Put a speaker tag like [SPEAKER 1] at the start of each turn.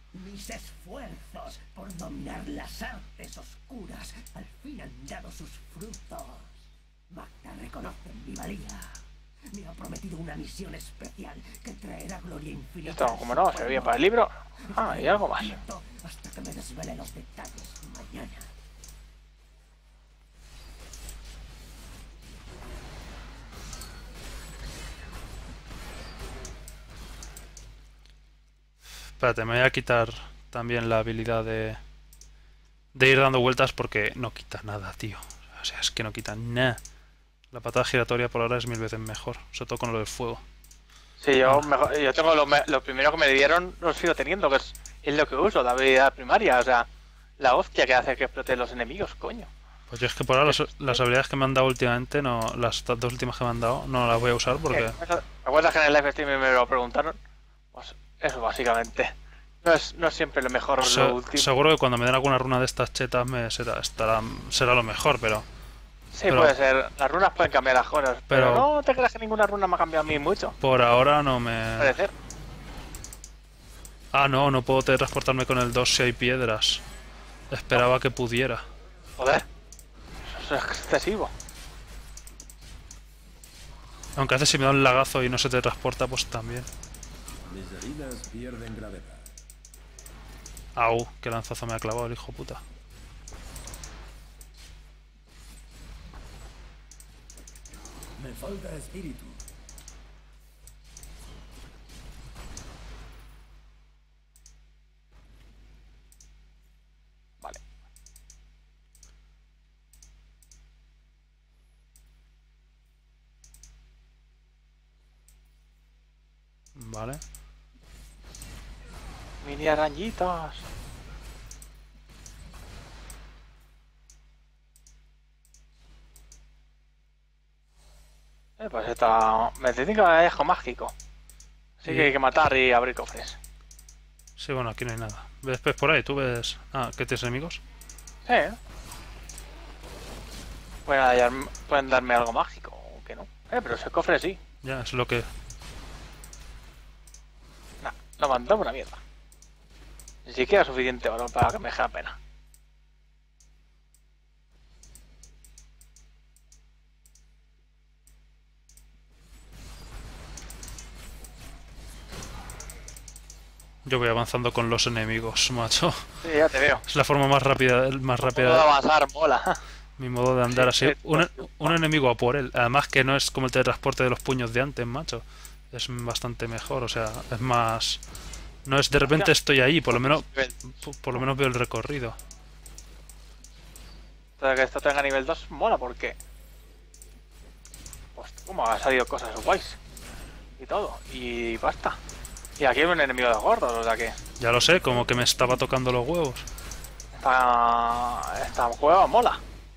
[SPEAKER 1] Mis esfuerzos por dominar las artes oscuras al fin han dado sus frutos. Magda reconoce mi valía. Me ha prometido una misión especial que traerá gloria infinita.
[SPEAKER 2] Esto,
[SPEAKER 1] a
[SPEAKER 2] como no, servía para el libro. Ah, y algo más.
[SPEAKER 1] Hasta que me desvele los detalles mañana.
[SPEAKER 3] Espérate, me voy a quitar también la habilidad de, de ir dando vueltas porque no quita nada, tío. O sea, es que no quita nada. La patada giratoria por ahora es mil veces mejor, sobre todo con lo del fuego.
[SPEAKER 2] Sí, yo, mejor- yo tengo lo, me- lo primero que me dieron, lo sigo teniendo, que es, es lo que uso, la habilidad primaria. O sea, la hostia que hace que exploten los enemigos, coño.
[SPEAKER 3] Pues yo es que por ahora las, las habilidades que me han dado últimamente, no las dos últimas que me han dado, no las voy a usar porque...
[SPEAKER 2] Eh, ¿Me acuerdas que en el live stream me lo preguntaron? Pues eso, básicamente. No es, no es siempre lo mejor
[SPEAKER 3] Se-
[SPEAKER 2] lo último.
[SPEAKER 3] seguro que cuando me den alguna runa de estas chetas me será, estará, será lo mejor, pero...
[SPEAKER 2] Sí,
[SPEAKER 3] pero-
[SPEAKER 2] puede ser. Las runas pueden cambiar las cosas. Pero,
[SPEAKER 3] pero-
[SPEAKER 2] no te creas que ninguna runa me ha cambiado a mí mucho.
[SPEAKER 3] Por ahora no me...
[SPEAKER 2] Puede ser.
[SPEAKER 3] Ah, no, no puedo teletransportarme con el 2 si hay piedras. Esperaba que pudiera.
[SPEAKER 2] Joder. Eso es excesivo.
[SPEAKER 3] Aunque hace si me da un lagazo y no se teletransporta, pues también.
[SPEAKER 4] Mis heridas pierden gravedad.
[SPEAKER 3] Au, qué lanzazo me ha clavado el hijo puta.
[SPEAKER 4] Me falta espíritu.
[SPEAKER 2] Vale.
[SPEAKER 3] Vale.
[SPEAKER 2] Mini arañitas. Esta... Me dicen que es mágico. Así
[SPEAKER 3] Sí.
[SPEAKER 2] que hay que matar y abrir cofres.
[SPEAKER 3] Sí, bueno, aquí no hay nada. ¿Ves pues por ahí? ¿Tú ves...? Ah, ¿qué tienes enemigos?
[SPEAKER 2] Sí. Pueden, hallar- pueden darme algo mágico, o que no. Eh, pero ese cofre sí.
[SPEAKER 3] Ya, es lo que...
[SPEAKER 2] Nah, lo mandó una mierda. Ni siquiera suficiente oro para que me deje la pena.
[SPEAKER 3] Yo voy avanzando con los enemigos, macho.
[SPEAKER 2] Sí, ya te veo.
[SPEAKER 3] Es la forma más rápida, más rápida
[SPEAKER 2] avanzar, mola.
[SPEAKER 3] mi modo de andar
[SPEAKER 2] Sí,
[SPEAKER 3] así.
[SPEAKER 2] sí,
[SPEAKER 3] Un, un enemigo a por él. Además que no es como el teletransporte de los puños de antes, macho. Es bastante mejor, o sea, es más... No es de repente estoy ahí, por lo menos, por, lo menos veo el recorrido.
[SPEAKER 2] Que esto tenga nivel 2 mola porque. Pues, como ha salido cosas guays. Y todo. Y basta. Y aquí hay un enemigo de gordos, o sea que.
[SPEAKER 3] Ya lo sé, como que me estaba tocando los huevos.
[SPEAKER 2] Esta, esta cueva mola.